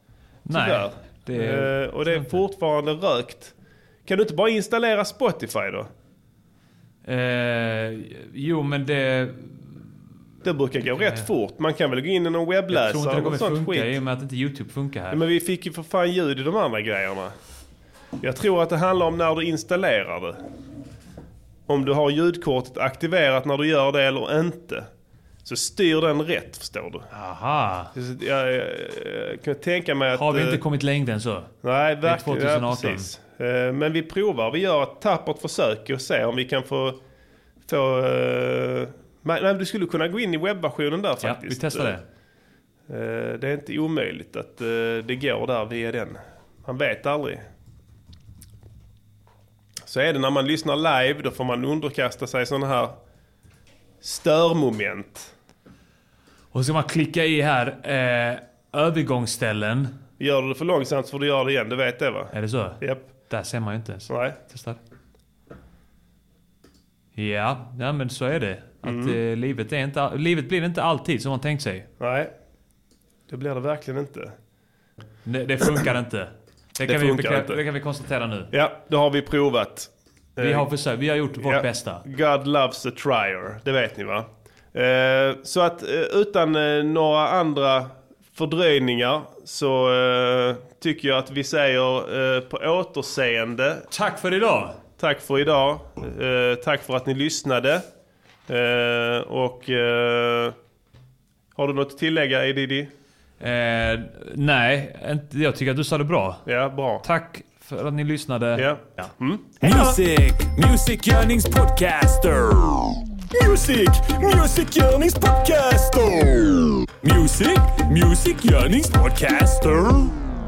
Nej, Tyvärr. det- Eh, och det är fortfarande rökt. Kan du inte bara installera Spotify då? Eh, jo, men det... Det brukar gå rätt fort. Man kan väl gå in i någon webbläsare Jag tror inte det eller kommer sånt funka skit. i och med att inte YouTube funkar här. Ja, men vi fick ju för fan ljud i de andra grejerna. Jag tror att det handlar om när du installerar det. Om du har ljudkortet aktiverat när du gör det eller inte. Så styr den rätt förstår du. Aha. Jag, jag, jag kan tänka mig att... Har vi inte eh, kommit längre än så? Nej, Det är verkligen. Ja, 2018. precis. Eh, Men vi provar. Vi gör ett tappert försök och ser om vi kan få... få eh, men- nej, du skulle kunna gå in i webbversionen där Ja, faktiskt. vi testar det. Eh, Det är inte omöjligt att eh, det går där via den. Man vet aldrig. Så är det när man lyssnar live, då får man underkasta sig sådana här störmoment. Och så ska man klicka i här, eh, övergångsställen. Gör du det för långsamt så får du göra det igen, du vet det va? Är det så? Japp. Där ser man ju inte ens. Nej. Testa. Ja, ja men så är det. Att, Mm. eh, livet, är inte, all- livet blir inte alltid som man tänkt sig. Nej, det blir det verkligen inte. Det, det funkar inte. Det Det kan, vi, funkar bekra- inte. det kan vi konstatera nu. Ja, det har vi provat. Vi Eh, har försökt, vi har gjort vårt ja. bästa. God loves a trier, det vet ni va? Eh, Så att eh, utan eh, några andra fördröjningar så eh, tycker jag att vi säger eh, på återseende. Tack för idag! Tack för idag. Eh, Tack för att ni lyssnade. Eh, Och eh, har du något att tillägga Edidi? Eh, nej, inte- jag tycker att du sa det bra. Ja, bra. Tack för att ni lyssnade. Ja. Music, Music Yearnings Podcaster. Music, Music Yearnings Podcaster. Music, Music Yearnings Podcaster.